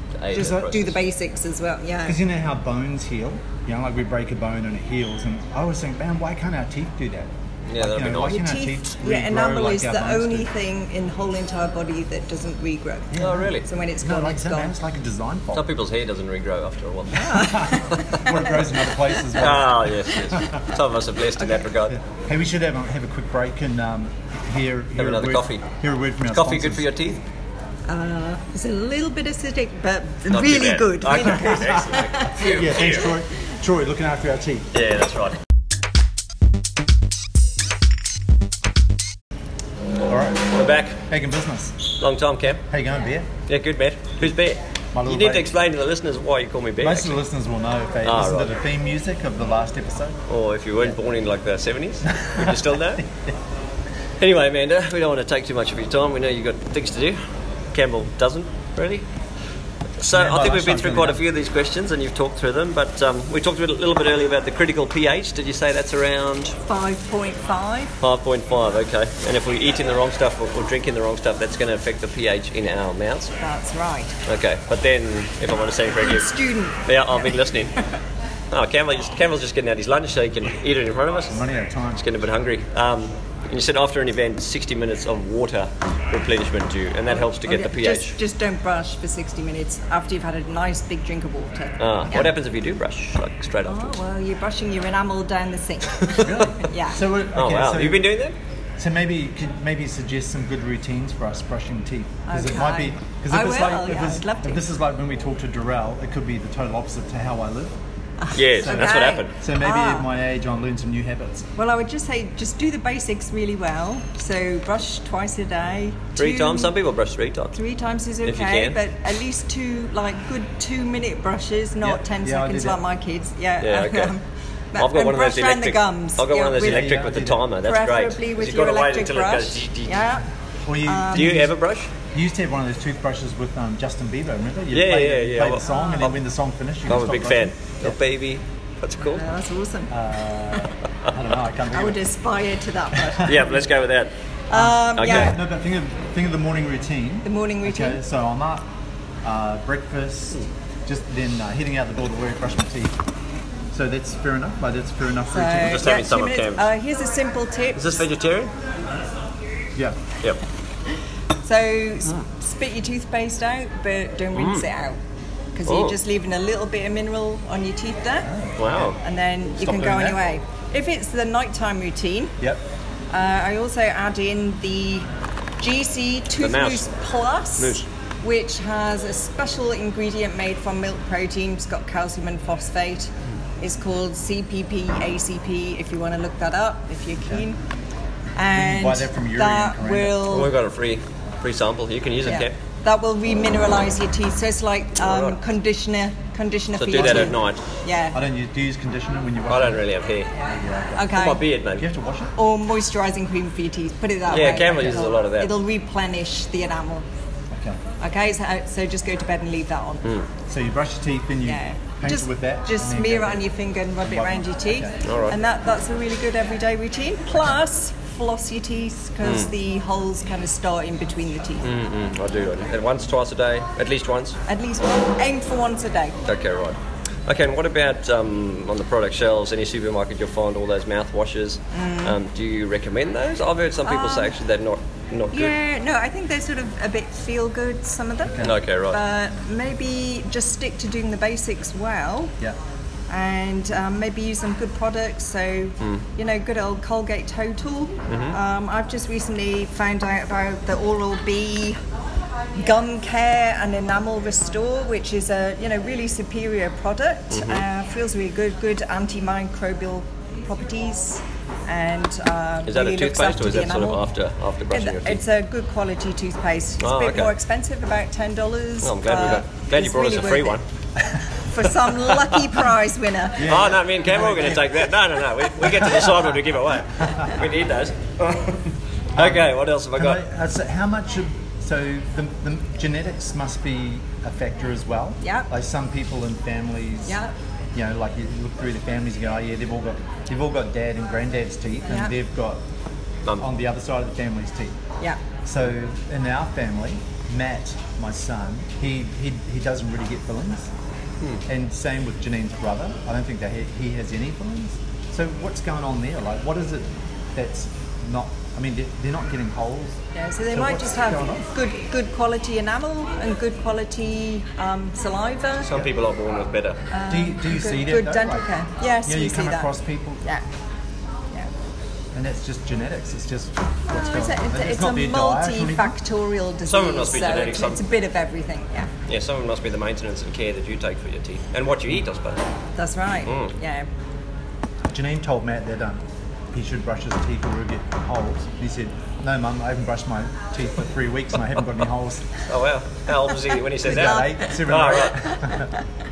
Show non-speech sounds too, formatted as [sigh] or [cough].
aid just that do the process. basics as well. Yeah. Because you know how bones heal? You know, like we break a bone and it heals. And I was thinking, man, why can't our teeth do that? Yeah, that'd like, you be know, nice. Why Your can't teeth, our teeth yeah, enamel regrow like is our the bones only do? thing in the whole entire body that doesn't regrow. Oh, really? So when it's No, gone, like it's so, man, gone. it's like a design fault. Some people's hair doesn't regrow after a while. Ah. or it grows in other places. Well. [laughs] Ah, yes, yes. Some of us are blessed in that regard. Hey, we should have, a- have a quick break and um, hear, hear another a word, coffee. Hear a word from our Coffee sponsors. good for your teeth? It's a little bit acidic, but Not too really bad. good. Okay, really good. excellent. Phew, Yeah, thanks, phew. Troy. Troy, looking after our teeth. Yeah, that's right. All right. We're back. Hey, in business. Long time, Cam. How you going, Bear? Yeah, good, man. Who's Bear? My you little need mate. to explain to the listeners why you call me Bear, Most of actually. the listeners will know if they Ah, listen right. to the theme music of the last episode. Or if you weren't born in like the 70s, would you still know? anyway, Amanda, we don't want to take too much of your time. We know you've got things to do. Campbell doesn't, really. So Yeah, I by think we've been lunchtime, through doing quite a that. few of these questions and you've talked through them, but um, we talked a little- little bit earlier about the critical pH. Did you say that's around 5.5. 5.5? Okay. And if we're eating the wrong stuff or, or drinking the wrong stuff, that's going to affect the pH in our mouths. That's right. Okay. But then, if I want to say correctly, Student. yeah, I've been listening. Oh, Campbell just, Campbell's just getting out his lunch so he can eat it in front of us. Running out of time. Just getting a bit hungry. Um, and you said after an event, 60 minutes of water replenishment due, and that helps to get Okay, the pH. Just, just don't brush for 60 minutes after you've had a nice big drink of water. Ah, Yeah. What happens if you do brush, like straight Oh, afterwards? well, you're brushing your enamel down the sink. [laughs] yeah. So, we're, okay, Oh, wow. so, You've been doing [laughs] that? so maybe could maybe suggest some good routines for us brushing teeth because it might be Okay. because I if, it's will, like, if, yeah, it's- I'd love to. if this is like when we talk to Darrell, it could be the total opposite to how I live. Yes, Okay. that's what happened. So maybe Ah. at my age, I'll learn some new habits. Well, I would just say just do the basics really well. So brush twice a day. Three Two- times. Some people brush three times. Three times is okay, If you can. but at least two like good two minute brushes, not Yeah. ten Yeah, I do seconds that. like my kids. Yeah. Yeah, okay. [laughs] I've got but- and one of those brush around electric. the gums. I've got yeah, one of those with- electric Yeah, with I the do that. timer. That's preferably great. with You've your got to wait electric until brush. it goes. Yeah. Or you, Um. Do you use- ever brush? You used to have one of those toothbrushes with um, Justin Bieber, remember? You Yeah, played, yeah, you yeah. played Well, the song, and then when the song finished, you I'm could a big stop fan. brushing. Oh, baby. What's it called? Yeah, that's awesome. Uh, I don't know. I can't I think would of it. aspire to that. But, Yeah, let's go with that. um, Okay. Yeah. No, but think of think of the morning routine. The morning routine. Okay, so I'm up, uh, breakfast, just then uh, heading out the door to work, brush my teeth. So that's fair enough. Like that's fair enough So, routine. Just having yeah, some two of minutes. Cam's. Uh, here's a simple tip. Is this vegetarian? Yeah. Yep. So s Ah. spit your toothpaste out, but don't Mm. rinse it out because Oh. you're just leaving a little bit of mineral on your teeth there, Wow. and then you Stop can go doing on that. your way. If it's the nighttime routine, Yep. uh, I also add in the GC Tooth mouse. Mousse Plus, Mousse. which has a special ingredient made from milk protein. It's got calcium and phosphate. It's called CPP ACP. If you want to look that up, if you're keen. And buy that from Uri in that Coranda. will Well, we've got a free free sample. You can use it, yeah. Cam. That will remineralize your teeth. So it's like um, Alright. conditioner, conditioner So for do your that teeth. at night. I Yeah. don't use, do you use conditioner when you brush. I don't really have hair. Okay. My beard, Do you maybe. have to wash it? Or moisturizing cream for your teeth. Put it that Yeah, way. Campbell uses a It'll- lot of that. It'll replenish the enamel. Okay. Okay, so, so just go to bed and leave that on. Hmm. So you brush your teeth, then you Yeah. paint Just, it with that. just and then smear it go on back. your finger and rub it Rub it. around your teeth. Okay. Alright. And that, that's a really good everyday routine. Plus, floss your teeth Hmm. because the holes kind of start in between the teeth. Mm, I do. And once, twice a day, at least once. At least one, aim for once a day. Okay, right. Okay, and what about um, on the product shelves? Any supermarket you'll find all those mouthwashes. Mm. Um, do you recommend those? I've heard some people say actually they're not not good. Um, Yeah, no, I think they're sort of a bit feel good, some of them. Okay, right. But maybe just stick to doing the basics well Yeah. and um, maybe use some good products. So, Hmm. you know, good old Colgate Total. Mm-hmm. Um, I've just recently found out about the Oral B gum care and enamel restore which is a you know really superior product Mm-hmm. uh, feels really good good antimicrobial properties and uh, Is that really a looks toothpaste after or is the that sort of enamel. after after brushing Yeah, your th- teeth? It's a good quality toothpaste. It's Oh, a bit okay. more expensive, about ten dollars. Oh, I'm glad, uh, we got, glad you brought us a free one. for [laughs] some lucky prize winner. Oh no, me and Cam are going to take that. No, no, no. We, we [laughs] get to decide what [laughs] we give away. We need those. okay, what else have I Can I, got? uh, so how much? Of, So the, the genetics must be a factor as well. Yeah. Like some people in families. Yeah. You know, like you look through the families, you go, oh yeah, they've all got they've all got dad and granddad's teeth, Yeah. and they've got Mum. on the other side of the family's teeth. Yeah. So in our family, Matt, my son, he he, he doesn't really get fillings. And same with Janine's brother. I don't think that he, he has any fillings. So what's going on there? Like, what is it that's not? I mean, they're, they're not getting holes. Yeah, so they might what's just have going on? good good quality enamel and good quality um, saliva. Some people are born with better. Do you, do you uh, good- see that? good though? dental Like, care. Yes, you know, we you come see that. across people, Yeah. Yeah. and that's just genetics. It's just what's No, going it's a, on. it's a, it's a not their diet or anything. multifactorial disease. Some of it must be so genetic, it's, some- it's a bit of everything. Yeah, Yeah, some of it must be the maintenance and care that you take for your teeth and what you eat, I suppose. that's right. Hmm. Yeah. Janine told Matt that um, he should brush his teeth or he'll get holes. And he said, "No, mum, I haven't brushed my teeth for three weeks and I haven't got any holes." Oh wow! How old was he when he said About that? eight, seven Oh, or eight. right.